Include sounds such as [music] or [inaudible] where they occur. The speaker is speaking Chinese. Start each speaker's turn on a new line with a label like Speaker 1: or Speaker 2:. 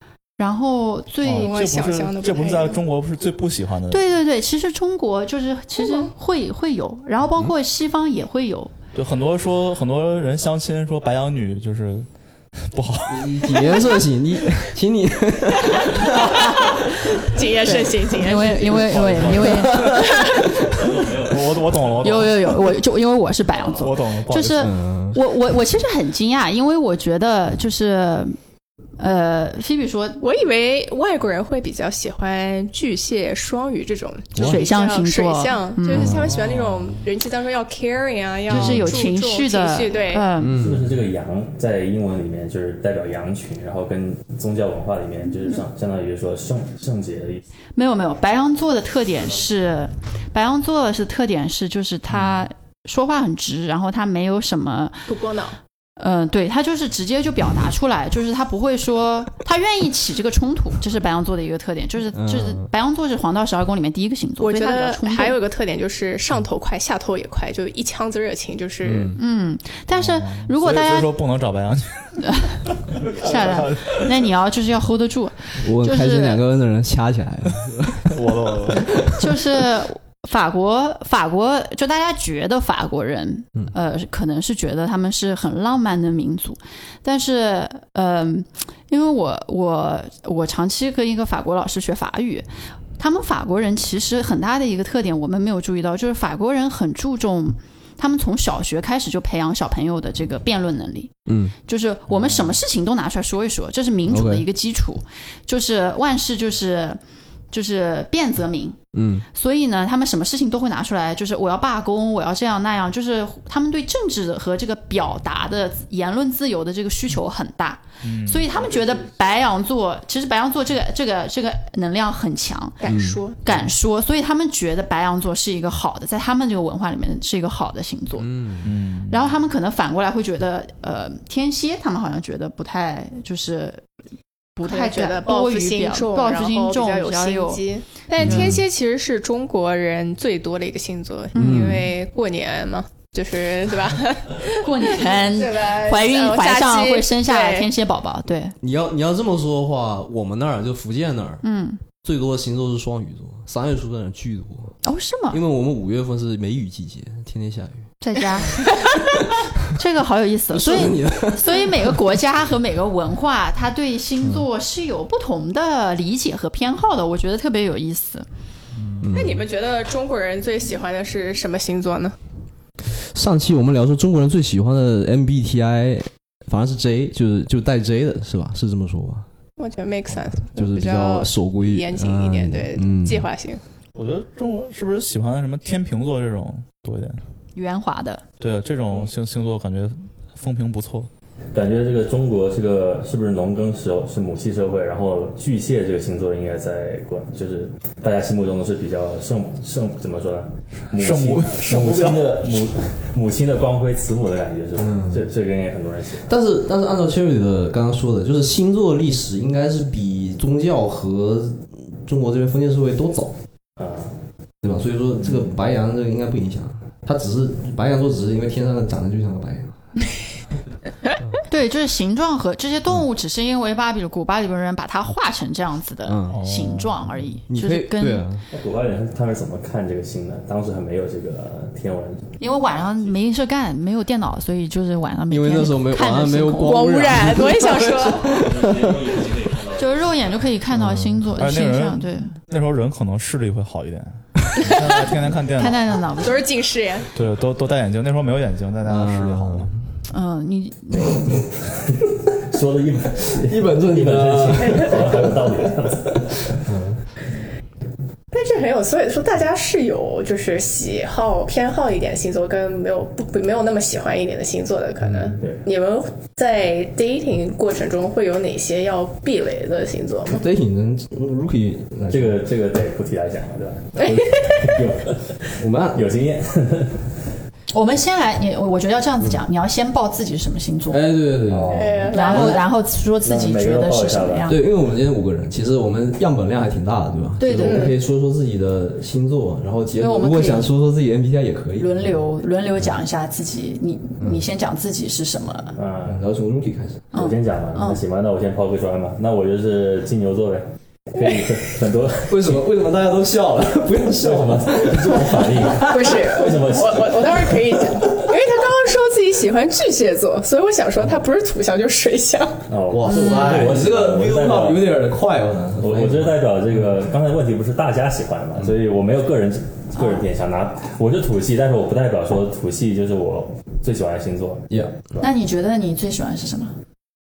Speaker 1: 然后最、
Speaker 2: 哦
Speaker 3: 我
Speaker 2: 这
Speaker 3: 想
Speaker 2: 不是
Speaker 3: 象的不
Speaker 2: 这不
Speaker 3: 太
Speaker 2: 是
Speaker 3: 一
Speaker 2: 在
Speaker 3: 样
Speaker 2: 中国不是最不喜欢的？，
Speaker 1: 对对对，其实中国就是其实
Speaker 3: 真的吗
Speaker 1: 会会有，然后包括西方也会有，
Speaker 2: 就很多说很多人相亲说白羊女就是不好，
Speaker 4: 你谨言慎行，你请 [laughs] 你
Speaker 3: 谨言慎行，谨言
Speaker 1: 嗯因为因为因
Speaker 3: [laughs]
Speaker 1: 为因为
Speaker 2: 我我我懂了，我懂
Speaker 1: 有
Speaker 2: 了，
Speaker 1: 有有，我就因为我是白羊座，
Speaker 2: 我懂了，不好
Speaker 1: 就
Speaker 2: 意思
Speaker 1: 是我我我其实很惊讶，因为我觉得就是呃，菲比说
Speaker 3: 我以为外国人会比较喜欢巨蟹、双鱼这种就是
Speaker 1: 水象星
Speaker 3: 水
Speaker 1: 座
Speaker 3: 象，
Speaker 1: 嗯
Speaker 3: 就是他们喜欢那种人际当中要 caring 啊，要
Speaker 1: 就是有
Speaker 3: 注重
Speaker 1: 情绪的，
Speaker 3: 情绪对，
Speaker 1: 嗯，
Speaker 5: 是不是这个羊在英文里面就是代表羊群，然后跟宗教文化里面就是相相当于说圣圣洁的意思？
Speaker 1: 没有没有，白羊座的特点是，白羊座的是特点是，就是他说话很直，然后他没有什么，
Speaker 3: 不过脑。
Speaker 1: 呃，对他就是直接就表达出来，就是他不会说，他愿意起这个冲突，这是白羊座的一个特点，就是
Speaker 2: 嗯
Speaker 1: 就是白羊座是黄道十二宫里面第一个星座，
Speaker 3: 我
Speaker 1: 所
Speaker 3: 觉
Speaker 1: 以他比较
Speaker 3: 得
Speaker 1: 冲动
Speaker 3: 还有一个特点就是上头快，下头也快，就一腔子热情，就是
Speaker 1: 嗯，但是如果
Speaker 2: 哦所以
Speaker 1: 大
Speaker 2: 所以
Speaker 1: 家
Speaker 2: 说不能找白羊女，
Speaker 1: 下来，
Speaker 2: [laughs]
Speaker 1: 那你要就是要 hold 得住，
Speaker 4: 我
Speaker 1: 就是
Speaker 4: 开始两个人的人掐起来了。
Speaker 2: 我懂了，我懂
Speaker 1: [laughs]
Speaker 2: 了
Speaker 1: 就是法国，法国就大家觉得法国人，呃，可能是觉得他们是很浪漫的民族，但是，嗯、因为我我我长期跟一个法国老师学法语。他们法国人其实很大的一个特点，我们没有注意到，就是法国人很注重，他们从小学开始就培养小朋友的这个辩论能力。
Speaker 4: 嗯，
Speaker 1: 就是我们什么事情都拿出来说一说，这是民主的
Speaker 4: OK
Speaker 1: 一个基础，就是万事就是就是辩则明，
Speaker 4: 嗯，
Speaker 1: 所以呢，他们什么事情都会拿出来，就是我要罢工，我要这样那样，就是他们对政治和这个表达的言论自由的这个需求很大，
Speaker 2: 嗯
Speaker 1: 所以他们觉得白羊座其实白羊座这个这个这个能量很强，
Speaker 3: 敢说。
Speaker 1: 敢说，所以他们觉得白羊座是一个好的，在他们这个文化里面是一个好的星座。嗯嗯。然后他们可能反过来会觉得，呃，天蝎他们好像觉得不太就是不
Speaker 3: 可
Speaker 1: 太
Speaker 3: 能觉得
Speaker 1: 多
Speaker 3: 报
Speaker 1: 于
Speaker 3: 复心
Speaker 1: 表
Speaker 3: 重，
Speaker 1: 报
Speaker 3: 然
Speaker 1: 复
Speaker 3: 后
Speaker 1: 心重，
Speaker 3: 比较
Speaker 1: 比较嗯
Speaker 3: 有心机。但是天蝎其实是中国人最多的一个星座，
Speaker 4: 嗯
Speaker 3: 因为过年嘛，就是对吧？
Speaker 1: 过
Speaker 3: [laughs]
Speaker 1: 年。
Speaker 3: 吧
Speaker 1: 嗯怀孕
Speaker 3: 呃
Speaker 1: 怀上
Speaker 3: 假期
Speaker 1: 会生下
Speaker 3: 对
Speaker 1: 来天蝎宝宝，对，
Speaker 4: 你要你要这么说的话，我们那儿就福建那儿
Speaker 1: 嗯，
Speaker 4: 最多的星座是双鱼座，三月出生的人巨多，
Speaker 1: 哦，是吗
Speaker 3: 啊
Speaker 4: 因？为我们五月份是梅雨季节，天天下雨。
Speaker 1: 在家， [laughs] 这个好有意思。所
Speaker 4: 是
Speaker 1: 以，
Speaker 4: 你的
Speaker 1: 所以每个国家和每个文化，它对星座是有不同的理解和偏好的，我觉得特别有意思。
Speaker 4: 嗯
Speaker 3: 那你们觉得中国人最喜欢的是什么星座呢？
Speaker 4: 上期我们聊说中国人最喜欢的 MBTI，反而是 J，就是就带 J 的是吧？是这么说吧？
Speaker 3: 我觉得 make sense，
Speaker 4: 就是
Speaker 3: 嗯比
Speaker 4: 较
Speaker 3: 较
Speaker 4: 守规
Speaker 3: 严谨一点，
Speaker 4: 嗯
Speaker 3: 对，
Speaker 4: 嗯，
Speaker 3: 计划型。
Speaker 2: 我觉得中国是不是喜欢什么天平座这种多一点？
Speaker 1: 圆滑的，
Speaker 2: 对，这种星星座感觉风评不错。
Speaker 5: 感觉这个中国这个是不是农耕时候是母系社会，然后巨蟹这个星座应该在国就是大家心目中都是比较圣圣怎么说呢？母
Speaker 2: 圣母
Speaker 5: 亲母亲的母母亲的光辉，慈母的感觉是吧？
Speaker 2: 嗯
Speaker 5: 这这个应该很多人喜欢。
Speaker 4: 但是，但是按照 Cherry 的刚刚说的，就是星座历史应该是比宗教和中国这边封建社会都早，
Speaker 5: 啊、
Speaker 4: 对吧？所以说这个白羊这个应该不影响，他只是白羊座，只是因为天上长得就像个白羊。
Speaker 1: 对，就是形状和这些动物，只是因为巴比古巴比伦人把它画成这样子的
Speaker 4: 嗯，
Speaker 1: 形状而已，
Speaker 4: 你
Speaker 1: 就
Speaker 4: 可
Speaker 1: 是
Speaker 4: 以对
Speaker 1: 跟
Speaker 4: 啊，
Speaker 5: 那古巴人他们是怎么看这个星的？当时还没有这个天文，
Speaker 1: 因为晚上没事干，没有电脑，所以就是晚上每
Speaker 4: 因为
Speaker 1: 天
Speaker 4: 那时候没有
Speaker 1: 看着
Speaker 4: 晚上没有
Speaker 1: 星空
Speaker 3: 光
Speaker 4: 光 [laughs]
Speaker 3: 污染，我也想说，
Speaker 1: [laughs] 就是肉眼就可以
Speaker 4: 嗯
Speaker 1: 看到星座
Speaker 2: 而哎且那
Speaker 1: 现
Speaker 2: 个人
Speaker 1: 象，对，
Speaker 2: 那时候人可能视力会好一
Speaker 1: [laughs]
Speaker 2: 点，现在天天看电
Speaker 1: 看
Speaker 2: 脑，
Speaker 1: 在电脑不
Speaker 3: 都是近视眼。
Speaker 2: 对，都都戴眼镜。那时候没有眼镜，但大家视力好了。
Speaker 1: 嗯，你
Speaker 5: 说的一本
Speaker 4: 一本正
Speaker 5: 一
Speaker 4: 经
Speaker 5: 本
Speaker 4: 的
Speaker 5: 正经，好像很有道理。
Speaker 3: 但这没有，所以说大家是有就是喜好偏好一点星座，跟没有不不没有那么喜欢一点的星座的可能。
Speaker 5: 对
Speaker 3: 你们在 dating 过程中会有哪些要避雷的星座
Speaker 4: [laughs]
Speaker 3: 吗？
Speaker 4: 这挺能 Rookie 来
Speaker 5: 这
Speaker 4: 说
Speaker 5: 个这个得不提来讲了，对吧？
Speaker 4: 我们按
Speaker 5: 有有经验，
Speaker 1: [coughs] 我们先来，你我觉得要这样子讲，你要先报自己是什么星座，
Speaker 4: 哎，对对对对
Speaker 3: 哎
Speaker 1: 然后然后说自己觉得是什么样。
Speaker 4: 对，因为我们今天五个人，其实我们样本量还挺大的，对吧？
Speaker 1: 对
Speaker 4: 就是
Speaker 1: 对
Speaker 4: 我们
Speaker 1: 对
Speaker 4: 可以说说自己的星座，然后结
Speaker 1: 对我
Speaker 4: 果
Speaker 1: 们
Speaker 4: 如果
Speaker 1: 可以
Speaker 4: 想说说自己 MBTI 也可以啊
Speaker 1: 轮，流轮流讲一下自己，你
Speaker 4: 嗯
Speaker 1: 你先讲自己是什么，
Speaker 5: 嗯，
Speaker 4: 然后从 Rookie 开始。
Speaker 5: 我先讲吧。那行吧，那我先抛个砖吧。那我就是金牛座呗，可以很多
Speaker 4: [laughs] 为什么为什么大家都笑 [laughs] 了？不要笑
Speaker 5: 什么
Speaker 4: 了。
Speaker 5: 这种反应，啊
Speaker 3: 不是，
Speaker 5: 为什么
Speaker 3: 我我我当然可以讲，因为他刚刚说自己喜欢巨蟹座，所以我想说他不是土象就是水象。
Speaker 5: 哦，
Speaker 4: 哇
Speaker 5: 是
Speaker 4: 塞，
Speaker 5: 我
Speaker 4: 你这个 build up 有点快哦。
Speaker 5: 我我就是代表这个，刚才问题不是大家喜欢嘛，所以我没有个人个人偏向，拿我是土系，但是我不代表说土系就是我最喜欢的星座，
Speaker 4: Yeah，
Speaker 1: 那你觉得你最喜欢是什么？